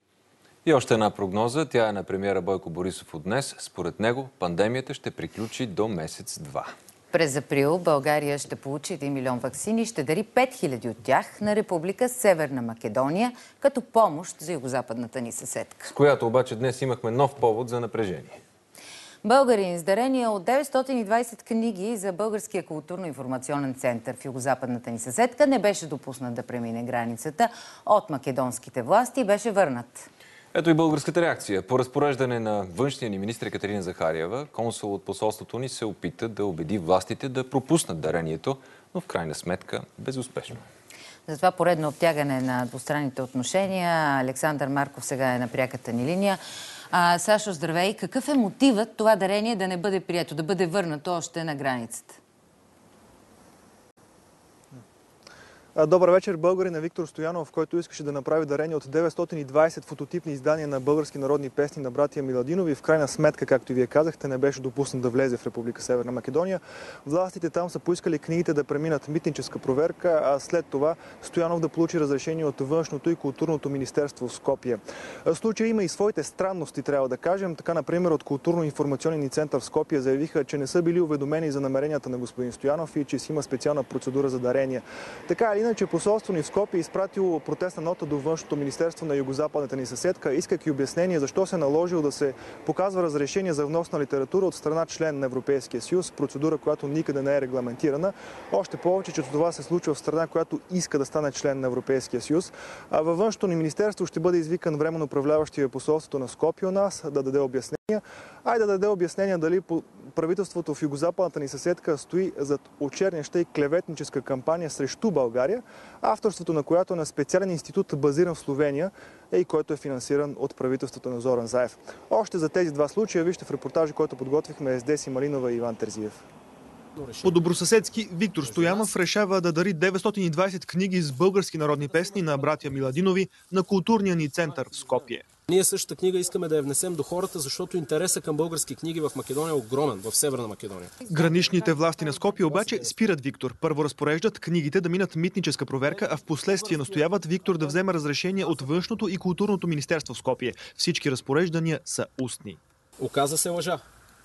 И още една прогноза. Тя е на премиера Бойко Борисов от днес. Според него пандемията ще приключи до месец-два. През април България ще получи 1 милион вакцини и ще дари 5000 от тях на Република Северна Македония като помощ за югозападната ни съседка. С която обаче днес имахме нов повод за напрежение. Българин с дарения от 920 книги за Българския културно-информационен център в югозападната ни съседка не беше допуснат да премине границата от македонските власти и беше върнат. Ето и българската реакция. По разпореждане на външния ни министр Катерина Захариева, консул от посолството ни се опита да убеди властите да пропуснат дарението, но в крайна сметка безуспешно. За това поредно обтягане на двустранните отношения. Александър Марков сега е на пряката ни линия. А, Сашо, здравей! Какъв е мотивът това дарение да не бъде прието, да бъде върнато още на границата? Добър вечер, българи на Виктор Стоянов, който искаше да направи дарение от 920 фототипни издания на български народни песни на братия Миладинови. В крайна сметка, както и вие казахте, не беше допуснат да влезе в Република Северна Македония. Властите там са поискали книгите да преминат митническа проверка, а след това Стоянов да получи разрешение от външното и културното министерство в Скопие. Случай има и своите странности, трябва да кажем. Така, например, от културно-информационен център в Скопие заявиха, че не са били уведомени за намеренията на господин Стоянов и че си има специална процедура за дарение. Така Иначе посолство ни в Скопие е изпратило протестна нота до външното министерство на югозападната ни съседка, искайки обяснение защо се е наложил да се показва разрешение за внос на литература от страна член на Европейския съюз, процедура, която никъде не е регламентирана. Още повече, че това се случва в страна, която иска да стане член на Европейския съюз. А във външното ни министерство ще бъде извикан временно управляващия посолството на Скопие у нас да даде обяснение. Айде да даде обяснение дали правителството в югозападната ни съседка стои зад очерняща и клеветническа кампания срещу България, авторството на която е на специален институт, базиран в Словения и който е финансиран от правителството на Зоран Заев. Още за тези два случая вижте в репортажа, който подготвихме с Деси Малинова и Иван Терзиев. По-добросъседски Виктор Стоянов решава да дари 920 книги с български народни песни на братя Миладинови на културния ни център в Скопие. Ние същата книга искаме да я внесем до хората, защото интереса към български книги в Македония е огромен, в Северна Македония. Граничните власти на Скопие обаче спират Виктор. Първо разпореждат книгите да минат митническа проверка, а в последствие настояват Виктор да вземе разрешение от Външното и културното министерство в Скопие. Всички разпореждания са устни. Оказа се лъжа.